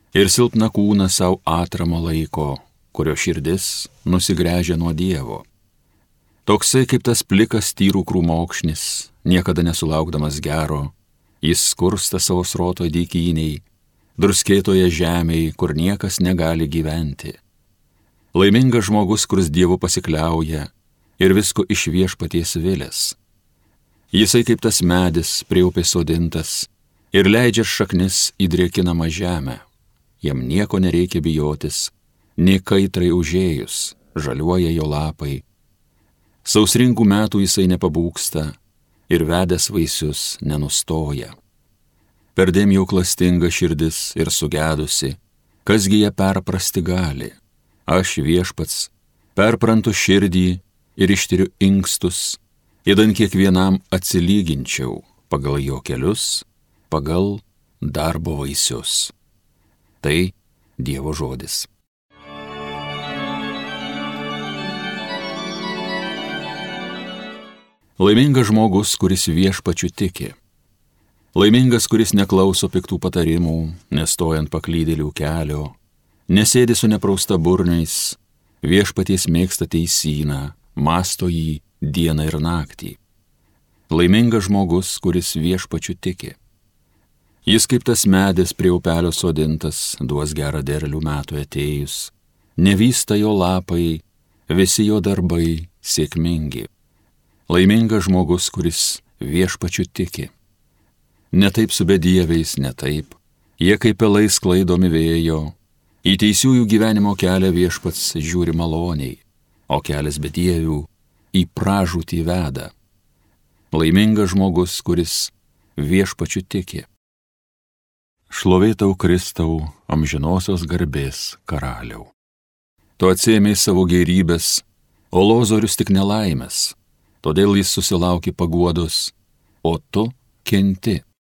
ir silpna kūną savo atramo laiko, kurio širdis nusigręžia nuo Dievo. Toksai kaip tas plikas tyrų krūmokšnis, niekada nesulaukdamas gero, jis skursta savo sroto dykiniai, druskėtoje žemėje, kur niekas negali gyventi. Laimingas žmogus, kuris Dievu pasikliauja ir visko iš viešpaties vilės. Jisai kaip tas medis prie upės sodintas ir leidžia šaknis į drėkinamą žemę. Jam nieko nereikia bijotis, nei kaitrai užėjus, žaliuoja jo lapai. Sausringų metų jisai nepabūksta ir vedęs vaisius nenustoja. Perdėm jau klastinga širdis ir sugedusi, kasgi ją perprasti gali. Aš viešpats, perprantu širdį ir ištiriu inkstus, įdant kiekvienam atsilyginčiau pagal jo kelius, pagal darbo vaisius. Tai Dievo žodis. Laimingas žmogus, kuris viešpačiu tiki. Laimingas, kuris neklauso piktų patarimų, nestojant paklydėlių kelio, nesėdi su neprausta burniais, viešpaties mėgsta teisyną, masto jį dieną ir naktį. Laimingas žmogus, kuris viešpačiu tiki. Jis kaip tas medis prie upelio sodintas, duos gerą derlių metų atėjus, nevysta jo lapai, visi jo darbai sėkmingi. Laimingas žmogus, kuris viešpačiu tiki. Netaip su bedieviais, netaip, jie kaip pelai sklaidomi vėjo, į teisiųjų gyvenimo kelią viešpats žiūri maloniai o kelias bedievių į pražūtį veda. Laimingas žmogus, kuris viešpačiu tiki. Šlovėtau Kristau amžinosios garbės karaliau. Tu atsėmėjai savo gerybės, o lozorius tik nelaimės, todėl jis susilaukė paguodos, o tu kenti.